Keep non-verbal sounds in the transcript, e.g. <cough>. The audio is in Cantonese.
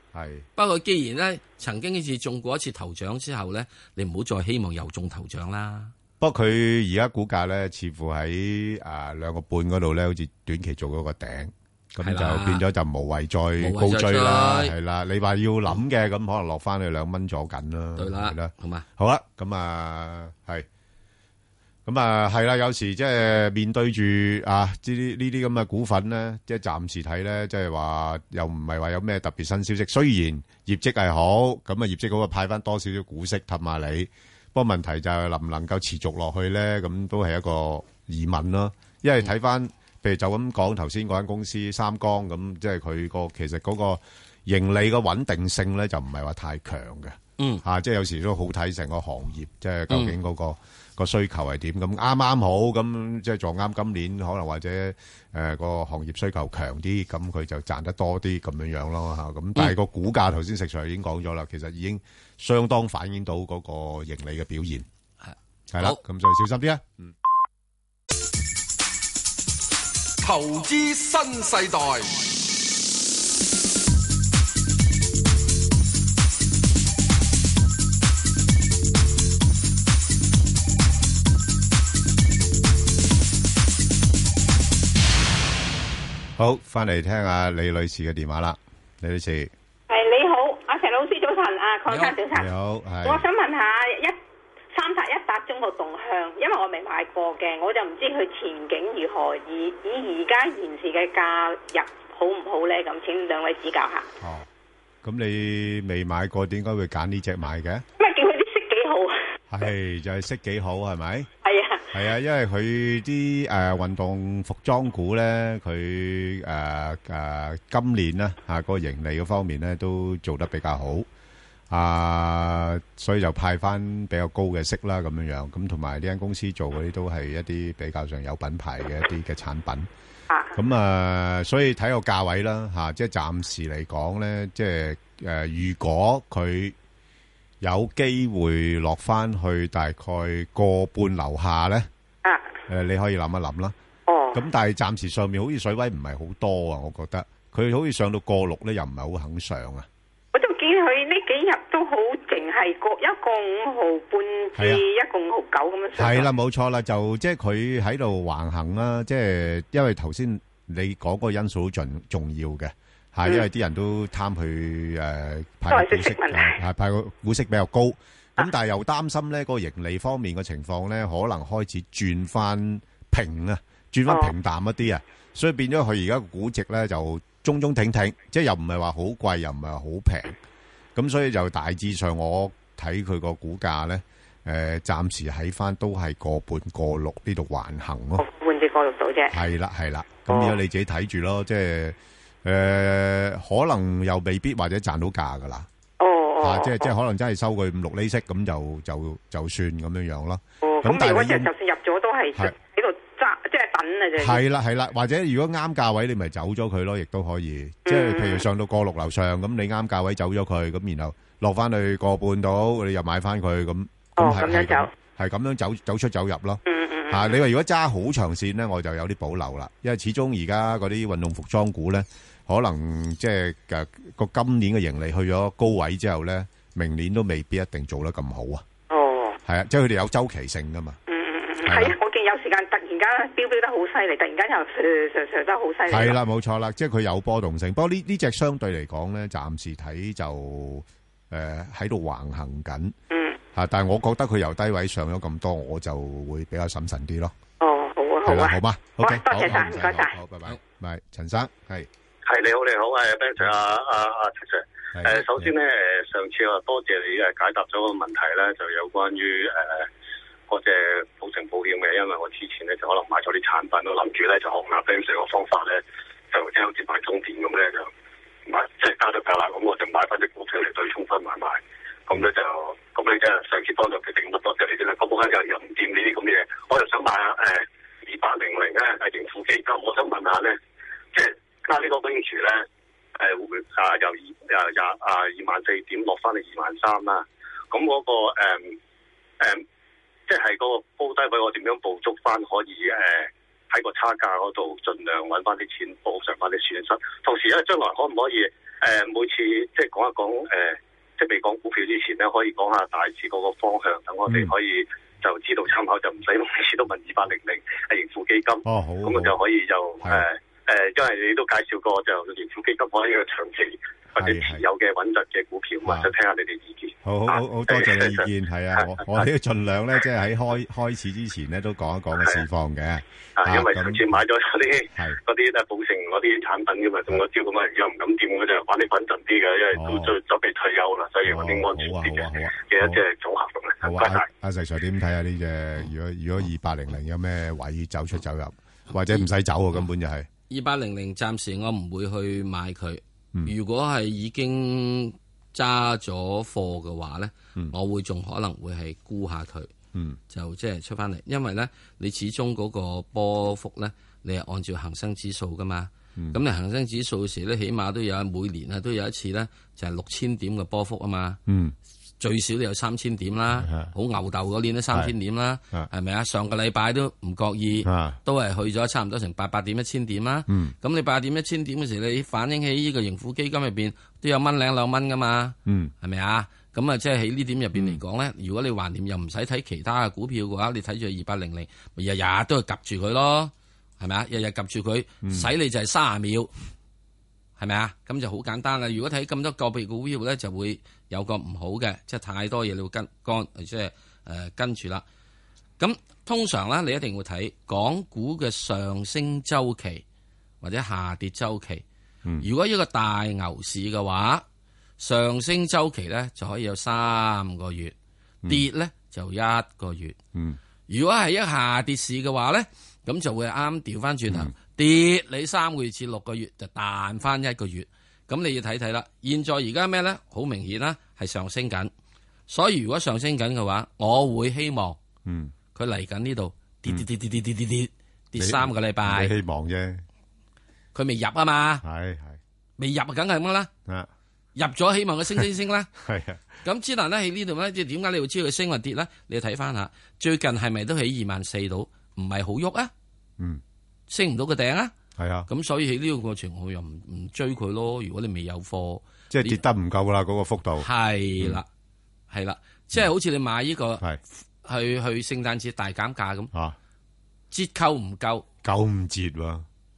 係不過既然咧曾經一次中過一次頭獎之後咧，你唔好再希望又中頭獎啦。不過佢而家股價呢，似乎喺，啊，兩個半嗰度呢，好似短期做咗個頂。咁係啦。就變咗就無謂再無謂再高追啦，追。係啦。你話要諗嘅，咁可能落返去兩蚊左緊啦。對啦，嗯係啦。好嘛？好啦，咁啊，係。咁啊，係啦，有時即係面對住，啊，呢啲-啊呢啲咁嘅股份呢，即係暫時睇呢，即係話又唔係話有咩特別新消息。雖然業績係好，咁啊，業績好啊，派返多少少股息氹下你，不過問題就係能唔能夠持續落去呢？咁都係一個疑問咯。因為睇返，譬如就咁講頭先嗰間公司，三江，咁即係佢個-其實嗰個盈利嘅穩定性咧就唔係話太強嘅，嗯嚇、即係有時都好睇成個行業，即係究竟嗯嗰、個、個需求係點咁啱啱好咁，即係撞啱今年可能或者誒、個行業需求強啲，咁佢就賺得多啲咁樣樣咯嚇。咁、但係個股價頭先食 Sir 已經講咗啦，其實已經相當反映到嗰個盈利嘅表現，係啦，咁所以小心啲啊，嗯。投資新世代，好，翻嚟聽下李女士嘅電話啦，李女士系你好，阿石老師早晨，啊邝生早你晨，好，我係想問下一三八一八中國動向，因為我未買過嘅，我就唔知佢前景如何，而以而家現時嘅價入好唔好咧？咁請兩位指教下。咁你未買過，點解會揀呢只買嘅？咁啊，見佢啲息幾好， <laughs> 系就系识几好系咪？係啊，系啊，因为佢啲诶运动服装股咧，佢诶诶今年咧吓个盈利嗰方面咧都做得比较好。啊，所以就派翻比較高嘅息啦，咁樣樣咁，同埋呢間公司做嗰啲都係一啲比較上有品牌嘅一啲嘅產品。咁啊，所以睇個價位啦，嚇、即係暫時嚟講咧，即係誒、呃如果佢有機會落翻去大概個半樓下咧，啊，誒、呃你可以諗一諗啦。哦，咁但係暫時上面好似水位唔係好多啊，我覺得佢好似上到過六咧，又唔係好肯上啊。我都見佢呢幾日都好淨係個一個五毫半至一個五毫九咁樣上落。啊係啦，冇錯啦，就即係佢喺度橫行啦，即係因為頭先你講嗰個因素好重重要嘅嚇，嗯因為啲人都貪佢誒都派係個股息啊息息問題係派個股息比較高，咁但係又擔心咧個盈利方面嘅情況咧，可能開始轉翻平啊，轉哦翻平淡一啲啊，所以變咗佢而家個估值咧就中中挺挺，即係又唔係話好貴，又唔係話好平。咁所以就大致上我睇佢個股價咧，誒、暫時喺翻都係個半個六呢度橫行咯。換隻過六到啫。係啦係啦，哦咁而家你自己睇住咯，即係誒、呃可能又未必或者賺到價噶啦。哦啊，即係即係可能真係收佢五六厘息咁就就就算咁樣樣咯。哦，咁但你係嗰你隻應就算入咗都係係喺度揸，即係等啊啫。係啦係啦，或者如果啱價位你咪走咗佢咯，亦都可以。即係譬如上到過六樓上，咁你啱價位走咗佢，咁然後落翻去個半度，你又買翻佢，咁哦咁係咁樣係走係咁樣走走出走入咯。嗯嗯啊，你話如果揸好長線咧，我就有啲保留啦，因為始終而家嗰啲運動服裝股咧，可能即係誒個今年嘅盈利去咗高位之後咧，明年都未必一定做得咁好啊。哦，係啊，即係佢哋有周期性噶嘛。嗯係啊，我見有時間突然間飆飆得好犀利，突然間又上上上得好犀利。係啦，冇錯啦，即係佢有波動性。不過呢呢只相對嚟講咧，暫時睇就誒喺度橫行緊。嗯。嚇，但係我覺得佢由低位上咗咁多，我就會比較審慎啲咯。哦，好啊，好係啦，啊，好嘛好啊，OK，多好謝晒，唔唔使該晒。好，拜拜。唔係，陳生係系你好，你好，系 Ben Sir 啊啊啊陳 Sir，誒、首先咧，誒上次我多謝你誒解答咗個問題咧，就有關於誒嗰只保誠保險嘅，因為我之前咧就可能買咗啲產品，我諗住咧就學下 Ben Sir 個方法咧，就即係好似買中電咁咧就買即係加咗價啦，咁我就買翻啲股票嚟對沖翻買賣，咁咧就咁你真係上次幫助決定，咁多謝你先啦。咁我間又又唔掂呢啲咁嘢，我又想買下誒二八零零咧係盈富基金，我想問下咧，即係加呢個 w i 咧。誒會啊由二啊廿啊二萬四點落翻去二萬三啦。咁嗰、個誒、誒即係嗰個高低位我點樣捕捉翻可以誒喺、個差價嗰度盡量揾翻啲錢補償翻啲損失。同時咧，將來可唔可以誒、每次即係講一講誒、即係未講股票之前咧，可以講下大致嗰個方向，等我哋可以。就知道參考，就唔使每次都問二八零零係盈富基金，哦好，咁我啊就可以就誒誒，因為你都介紹過就盈富基金可以係長期或者持有嘅穩陣嘅股票嘛，想聽下你哋意見。好好好好多謝你意見，係啊，我我哋都盡量咧，即係喺開開始之前咧都講一講個市況嘅。啊，因為上次買咗嗰啲 <laughs> 係嗰啲咧保誠嗰啲產品嘅嘛，中咗招咁啊，哦而家唔敢掂嗰就玩啲穩陣啲嘅，因為都準準備退休啦，所以揾啲安全啲嘅嘅一隻組合咁好咧。唔該啊，晒。阿阿石 Sir 點睇啊？呢只如果如果二八零零有咩位走出走入，或者唔使走啊，根本就係二八零零暫時我唔會去買佢。嗯如果係已經揸咗貨嘅話咧，我會仲可能會係沽下佢，嗯就即係出翻嚟。因為咧，你始終嗰個波幅咧，你係按照恒生指數噶嘛。咁你恒生指數時咧，起碼都有每年啊，都有一次咧，就係六千點嘅波幅啊嘛。嗯最少都有三千點啦，好牛豆嗰年都三千點啦，係咪啊？上個禮拜都唔覺意啊，都係去咗差唔多成八百點一千點啦。嗯咁你八點一千點嘅時，你反映喺呢個盈富基金入邊都有蚊零兩蚊噶嘛，嗯係咪啊？咁啊，即係喺呢點入邊嚟講咧，如果你橫掂又唔使睇其他嘅股票嘅話，你睇住二八零零，咪日日都係及住佢咯，係咪啊？日日及住佢，使你就係卅秒。係咪啊？咁就好簡單啦。如果睇咁多個別股票咧，就會有個唔好嘅，即係太多嘢你會跟干，即係誒跟住啦。咁通常咧，你一定會睇港股嘅上升周期或者下跌周期。如果一個大牛市嘅話，上升周期咧就可以有三個月，跌咧就一個月。嗯如果係一下跌市嘅話咧，咁就會啱調翻轉頭嗯跌你三個月至六個月就彈翻一個月，咁你要睇睇啦。現在而家咩咧？好明顯啦，係上升緊，所以如果上升緊嘅話，我會希望嗯，佢嚟緊呢度跌跌跌跌跌跌跌跌跌你三個禮拜你，希望啫，佢未入啊嘛，係係未入啊梗係咁啦，啊入咗希望佢升升升啦。係啊咁之但咧喺呢度咧，即係點解你會知道佢升或啊跌咧？你要睇翻下最近係咪都喺二萬四度，唔係好喐啊？嗯，升唔到個頂啊？係啊，咁所以喺呢個過程，我又唔唔追佢咯。如果你未有貨，即係跌得唔夠啦，嗰個幅度係啦，係啦，即係好似你買呢個去去聖誕節大減價咁，折扣唔夠，九五折喎，